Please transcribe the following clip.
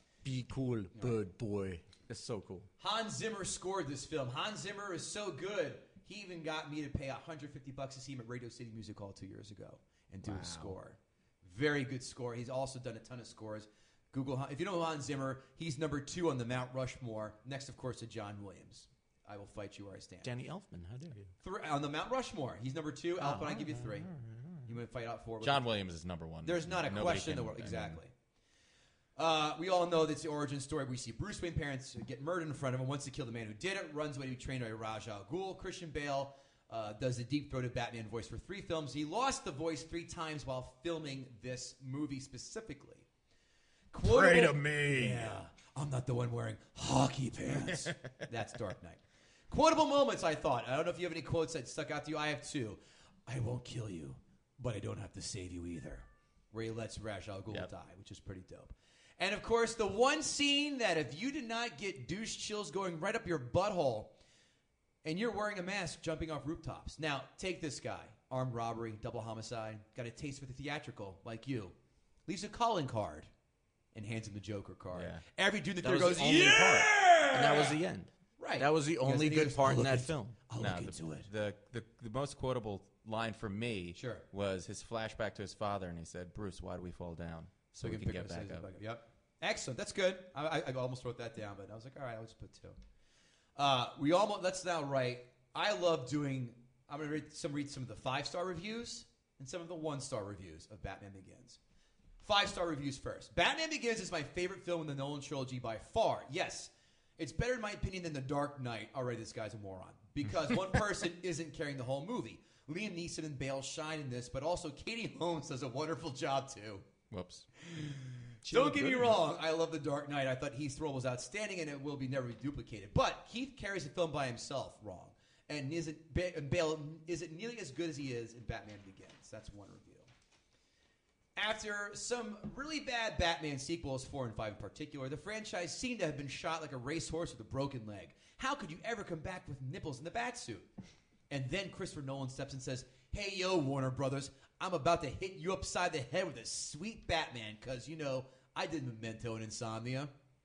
Be cool, bird boy. It's so cool. Hans Zimmer scored this film. Hans Zimmer is so good. He even got me to pay 150 bucks to see him at Radio City Music Hall two years ago and do a score. Very good score. He's also done a ton of scores. Google Han- if you know Hans Zimmer, he's number two on the Mount Rushmore. Next, of course, to John Williams. I will fight you where I stand. Danny Elfman, how dare you? Three, on the Mount Rushmore, he's number two. Alpine, I give you three. You want to fight out four? with John Williams is number one. there's not a Nobody question in can- the world. I mean, Exactly. Uh, we all know that's the origin story. We see Bruce Wayne parents get murdered in front of him. Wants to kill the man who did it. Runs away to be trained by Raj Al Ghul. Christian Bale uh, does the deep throated Batman voice for three films. He lost the voice three times while filming this movie specifically. Quotable, Pray to me. Yeah, I'm not the one wearing hockey pants. That's Dark Knight. Quotable moments. I thought. I don't know if you have any quotes that stuck out to you. I have two. I won't kill you, but I don't have to save you either. Where he lets Ra's al Ghul die, which is pretty dope. And of course, the one scene that if you did not get douche chills going right up your butthole, and you're wearing a mask jumping off rooftops. Now, take this guy. Armed robbery, double homicide, got a taste for the theatrical, like you. Leaves a calling card and hands him the Joker card. Yeah. Every dude that, That there goes, was the only yeah! part. And that was the end. Right. That was the Because only then he good goes, part "I'll in look that into- film. I'll No, Oh, look the, into it. The, the the most quotable line for me Sure. was his flashback to his father, and he said, "Bruce, why do we fall down? So we can, pick get back ourselves up." Yep. Excellent. That's good. I, I, I almost wrote that down, but I was like, all right, I'll just put two. Uh, we almost. That's now right. I love doing. I'm gonna read some read some of the five star reviews and some of the one star reviews of Batman Begins. Five star reviews first. Batman Begins is my favorite film in the Nolan trilogy by far. Yes, it's better in my opinion than The Dark Knight. Already, this guy's a moron because one person isn't carrying the whole movie. Liam Neeson and Bale shine in this, but also Katie Holmes does a wonderful job too. Whoops. Don't get me wrong. I love The Dark Knight. I thought Heath Roll was outstanding, and it will be never be duplicated. But Heath carries the film by himself wrong, and isn't Ba- and Bale isn't nearly as good as he is in Batman Begins. That's one review. After some really bad Batman sequels, four and five in particular, the franchise seemed to have been shot like a racehorse with a broken leg. How could you ever come back with nipples in the batsuit? And then Christopher Nolan steps in and says, Hey, yo, Warner Brothers, I'm about to hit you upside the head with a sweet Batman, because, you know, I did Memento and Insomnia.